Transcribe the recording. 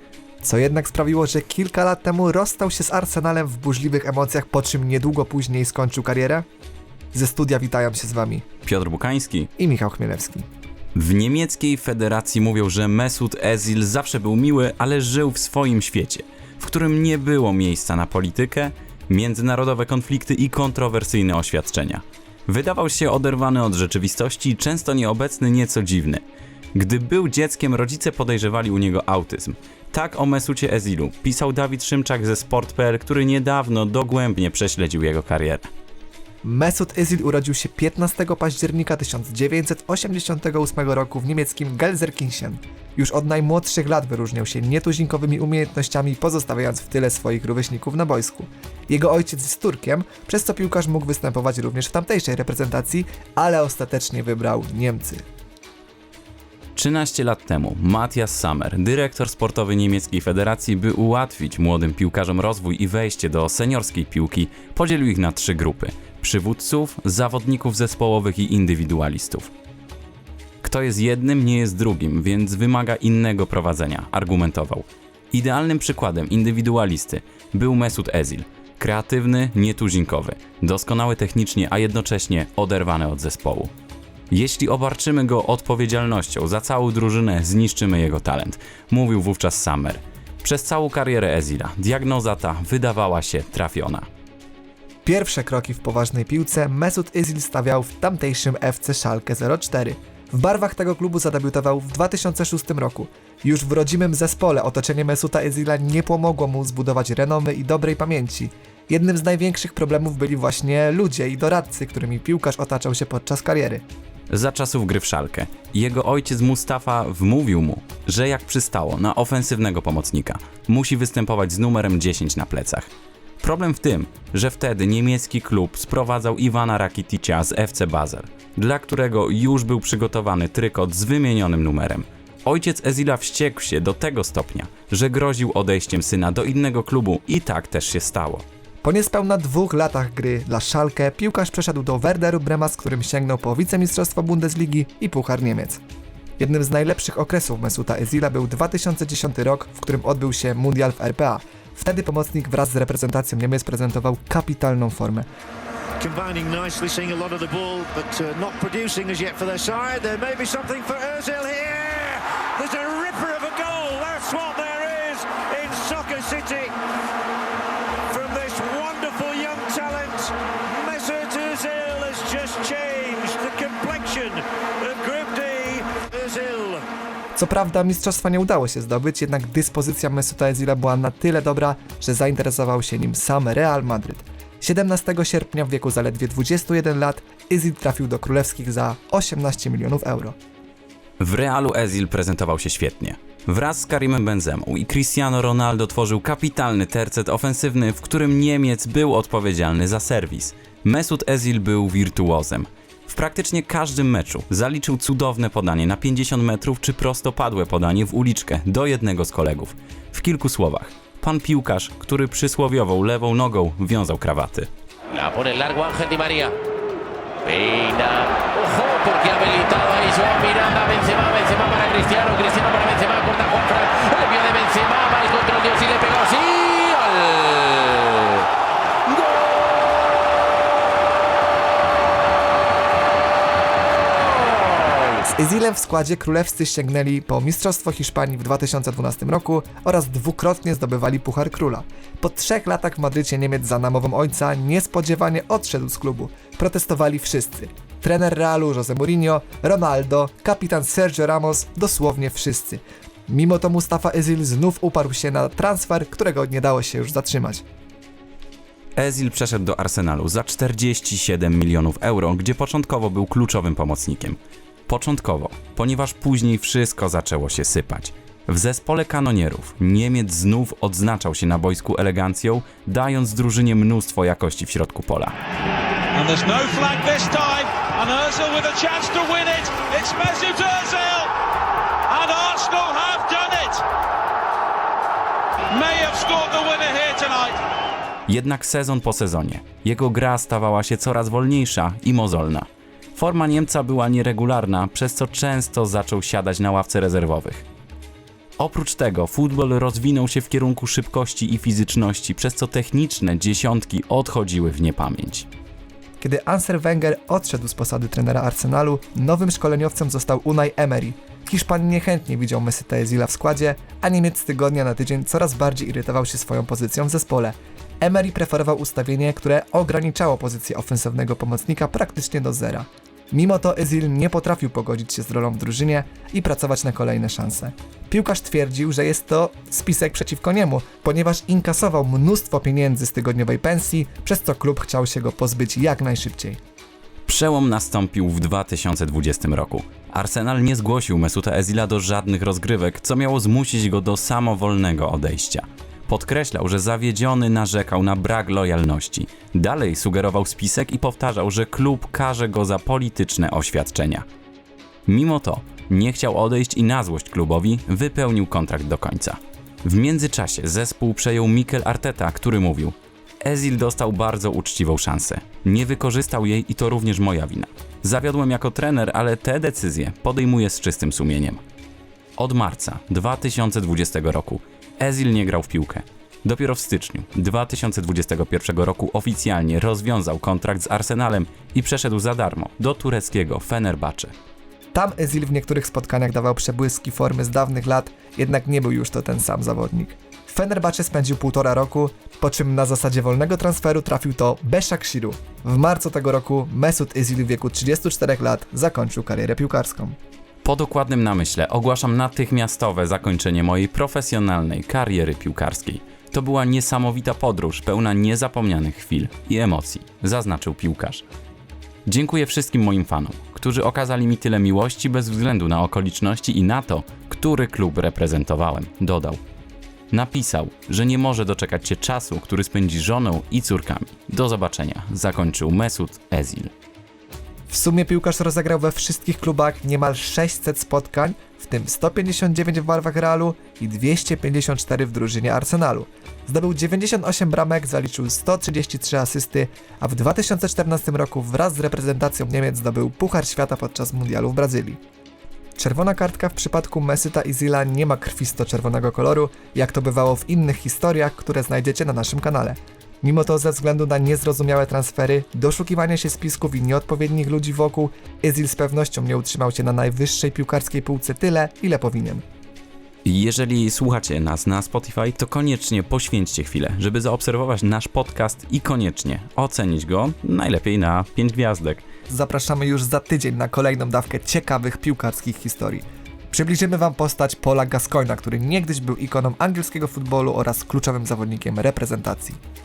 Co jednak sprawiło, że kilka lat temu rozstał się z Arsenalem w burzliwych emocjach, po czym niedługo później skończył karierę? Ze studia witają się z wami Piotr Bukański. i Michał Chmielewski. W niemieckiej federacji mówią, że Mesut Özil zawsze był miły, ale żył w swoim świecie, w którym nie było miejsca na politykę, międzynarodowe konflikty i kontrowersyjne oświadczenia. Wydawał się oderwany od rzeczywistości, często nieobecny, nieco dziwny. Gdy był dzieckiem, rodzice podejrzewali u niego autyzm. Tak o Mesucie Ezilu pisał Dawid Szymczak ze Sport.pl, który niedawno dogłębnie prześledził jego karierę. Mesut Özil urodził się 15 października 1988 roku w niemieckim Gelsenkirchen. Już od najmłodszych lat wyróżniał się nietuzinkowymi umiejętnościami, pozostawiając w tyle swoich rówieśników na boisku. Jego ojciec jest Turkiem, przez co piłkarz mógł występować również w tamtejszej reprezentacji, ale ostatecznie wybrał Niemcy. 13 lat temu Matthias Sammer, dyrektor sportowy niemieckiej federacji, by ułatwić młodym piłkarzom rozwój i wejście do seniorskiej piłki, podzielił ich na trzy grupy: przywódców, zawodników zespołowych i indywidualistów. Kto jest jednym, nie jest drugim, więc wymaga innego prowadzenia, argumentował. Idealnym przykładem indywidualisty był Mesut Özil. Kreatywny, nietuzinkowy, doskonały technicznie, a jednocześnie oderwany od zespołu. Jeśli obarczymy go odpowiedzialnością za całą drużynę, zniszczymy jego talent, mówił wówczas Summer. Przez całą karierę Ezila diagnoza ta wydawała się trafiona. Pierwsze kroki w poważnej piłce Mesut Özil stawiał w tamtejszym FC Schalke 04. W barwach tego klubu zadebiutował w 2006 roku. Już w rodzimym zespole otoczenie Mesuta Özila nie pomogło mu zbudować renomy i dobrej pamięci. Jednym z największych problemów byli właśnie ludzie i doradcy, którymi piłkarz otaczał się podczas kariery. Za czasów gry w szalkę, jego ojciec Mustafa wmówił mu, że jak przystało na ofensywnego pomocnika, musi występować z numerem 10 na plecach. Problem w tym, że wtedy niemiecki klub sprowadzał Iwana Rakiticza z FC Basel, dla którego już był przygotowany trykot z wymienionym numerem. Ojciec Ezila wściekł się do tego stopnia, że groził odejściem syna do innego klubu i tak też się stało. Po niespełna dwóch latach gry dla Schalke piłkarz przeszedł do Werderu Brema, z którym sięgnął po wicemistrzostwo Bundesligi i Puchar Niemiec. Jednym z najlepszych okresów Mesuta Özila był 2010 rok, w którym odbył się Mundial w RPA. Wtedy pomocnik wraz z reprezentacją Niemiec prezentował kapitalną formę. uh. There's a ripper of a goal. That's what there is in Soccer City. Co prawda mistrzostwa nie udało się zdobyć, jednak dyspozycja Mesuta Özila była na tyle dobra, że zainteresował się nim sam Real Madryt. 17 sierpnia w wieku zaledwie 21 lat Özil trafił do królewskich za 18 milionów euro. W Realu Ezil prezentował się świetnie. Wraz z Karimem Benzemą i Cristiano Ronaldo tworzył kapitalny tercet ofensywny, w którym Niemiec był odpowiedzialny za serwis. Mesut Ezil był wirtuozem. W praktycznie każdym meczu zaliczył cudowne podanie na 50 metrów czy prostopadłe podanie w uliczkę do jednego z kolegów. W kilku słowach, pan piłkarz, który przysłowiową lewą nogą wiązał krawaty. La pone largo Ángel Di María. Peina. Ojo, porque ha habilitado ahí Joao Miranda. Benzema, Benzema para Cristiano. Cristiano para Benzema. Corta Juan Fran. Z Özilem w składzie królewscy sięgnęli po Mistrzostwo Hiszpanii w 2012 roku oraz dwukrotnie zdobywali Puchar Króla. Po trzech latach w Madrycie Niemiec za namową ojca niespodziewanie odszedł z klubu. Protestowali wszyscy. Trener Realu Jose Mourinho, Ronaldo, kapitan Sergio Ramos, dosłownie wszyscy. Mimo to Mustafa Özil znów uparł się na transfer, którego nie dało się już zatrzymać. Ezil przeszedł do Arsenalu za 47 milionów euro, gdzie początkowo był kluczowym pomocnikiem. Początkowo, ponieważ później wszystko zaczęło się sypać. W zespole kanonierów Niemiec znów odznaczał się na boisku elegancją, dając drużynie mnóstwo jakości w środku pola. And there's no flag this time. And Ozil with a chance to win it. It's Mesut Ozil. And Arsenal have done it. May have scored the winner here tonight. Jednak sezon po sezonie jego gra stawała się coraz wolniejsza i mozolna. Forma Niemca była nieregularna, przez co często zaczął siadać na ławce rezerwowych. Oprócz tego futbol rozwinął się w kierunku szybkości i fizyczności, przez co techniczne dziesiątki odchodziły w niepamięć. Kiedy Anser Wenger odszedł z posady trenera Arsenalu, nowym szkoleniowcem został Unai Emery. Hiszpan niechętnie widział Messyta Ezila w składzie, a Niemiec z tygodnia na tydzień coraz bardziej irytował się swoją pozycją w zespole. Emery preferował ustawienie, które ograniczało pozycję ofensywnego pomocnika praktycznie do zera. Mimo to Ezil nie potrafił pogodzić się z rolą w drużynie i pracować na kolejne szanse. Piłkarz twierdził, że jest to spisek przeciwko niemu, ponieważ inkasował mnóstwo pieniędzy z tygodniowej pensji, przez co klub chciał się go pozbyć jak najszybciej. Przełom nastąpił w 2020 roku. Arsenal nie zgłosił Mesuta Ezila do żadnych rozgrywek, co miało zmusić go do samowolnego odejścia. Podkreślał, że zawiedziony narzekał na brak lojalności. Dalej sugerował spisek i powtarzał, że klub karze go za polityczne oświadczenia. Mimo to nie chciał odejść i na złość klubowi wypełnił kontrakt do końca. W międzyczasie zespół przejął Mikel Arteta, który mówił: Ezil dostał bardzo uczciwą szansę. Nie wykorzystał jej i to również moja wina. Zawiodłem jako trener, ale te decyzje podejmuję z czystym sumieniem. Od marca 2020 roku Ezil nie grał w piłkę. Dopiero w styczniu 2021 roku oficjalnie rozwiązał kontrakt z Arsenalem i przeszedł za darmo do tureckiego Fenerbahce. Tam Ezil w niektórych spotkaniach dawał przebłyski formy z dawnych lat, jednak nie był już to ten sam zawodnik. W Fenerbahce spędził półtora roku, po czym na zasadzie wolnego transferu trafił do Beshakshiru. W marcu tego roku Mesut Özil w wieku 34 lat zakończył karierę piłkarską. Po dokładnym namyśle ogłaszam natychmiastowe zakończenie mojej profesjonalnej kariery piłkarskiej. To była niesamowita podróż, pełna niezapomnianych chwil i emocji, zaznaczył piłkarz. Dziękuję wszystkim moim fanom, którzy okazali mi tyle miłości bez względu na okoliczności i na to, który klub reprezentowałem, dodał. Napisał, że nie może doczekać się czasu, który spędzi żoną i córkami. Do zobaczenia, zakończył Mesut Ezil. W sumie piłkarz rozegrał we wszystkich klubach niemal 600 spotkań, w tym 159 w barwach Realu i 254 w drużynie Arsenalu. Zdobył 98 bramek, zaliczył 133 asysty, a w 2014 roku wraz z reprezentacją Niemiec zdobył Puchar Świata podczas mundialu w Brazylii. Czerwona kartka w przypadku Mesyta i Zila nie ma krwisto-czerwonego koloru, jak to bywało w innych historiach, które znajdziecie na naszym kanale. Mimo to ze względu na niezrozumiałe transfery, doszukiwanie się spisków i nieodpowiednich ludzi wokół, Ezil z pewnością nie utrzymał się na najwyższej piłkarskiej półce tyle, ile powinien. Jeżeli słuchacie nas na Spotify, to koniecznie poświęćcie chwilę, żeby zaobserwować nasz podcast i koniecznie ocenić go, najlepiej na 5 gwiazdek. Zapraszamy już za tydzień na kolejną dawkę ciekawych piłkarskich historii. Przybliżymy Wam postać Paula Gascoigna, który niegdyś był ikoną angielskiego futbolu oraz kluczowym zawodnikiem reprezentacji.